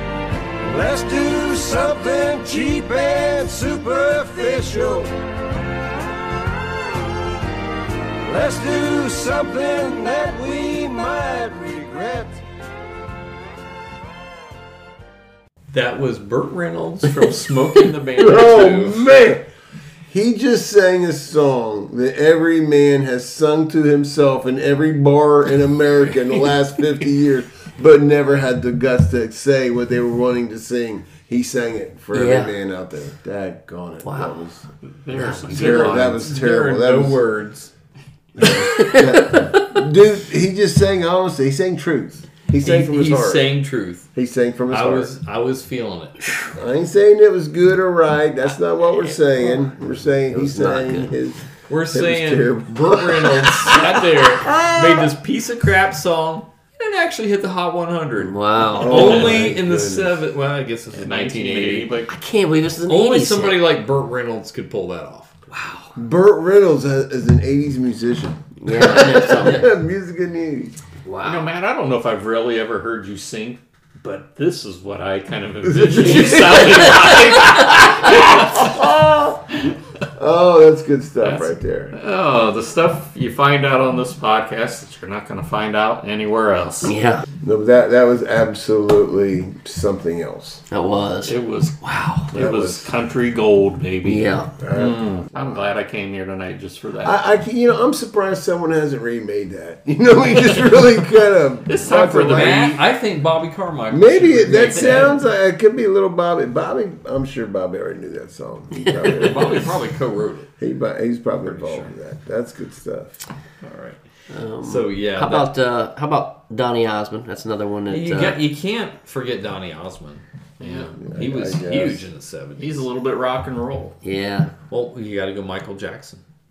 Let's do something cheap and superficial. Let's do something that we might regret. That was Burt Reynolds from Smoking the Bandit. Oh 2. man, he just sang a song that every man has sung to himself in every bar in America in the last fifty years, but never had the guts to say what they were wanting to sing. He sang it for every Yeah. man out there. Daggone it! Wow. That was There are some Terrible. good That lines. was terrible. There are no That was- words. dude. He just sang honestly. He sang truth. He sang from his he heart. sang truth. he sang from his I heart. was I was feeling it. I ain't saying it was good or right. That's not what we're saying. We're saying he's saying his. We're was saying terrible. Burt Reynolds sat there, made this piece of crap song, and it actually hit the Hot 100. Wow. Oh, Only my in the goodness. seven. Well, I guess this was 1980, 1980, but but I can't believe this is an only 80s somebody hit. like Burt Reynolds could pull that off. Burt Reynolds is is an '80s musician. Yeah, that's something. Music and news. Wow. You know, Matt, I don't know if I've really ever heard you sing, but this is what I kind of envisioned you sounding like. Oh, that's good stuff That's- right there. Oh, the stuff you find out on this podcast that you're not going to find out anywhere else. yeah, No, but that that was absolutely something else. that was. It was Wow. it was country gold, baby. Yeah. Mm. I'm glad I came here tonight just for that. I, I can- you know, I'm surprised someone hasn't remade that. You know, we just really kind of It's time for the Matt, I think Bobby Carmichael. Maybe should it, that remake sounds like it could be a little Bobby. Bobby, I'm sure Bobby already knew that song. He probably, Bobby probably co-wrote it. he, bu- he's probably involved in that. That's good stuff. All right. Um, So yeah, how that- about uh, how about Donny Osmond? That's another one that you, uh, got, you can't forget Donny Osmond. Yeah, he was I guess. huge in the seventies. He's a little bit rock and roll. Yeah. Well, you got to go Michael Jackson.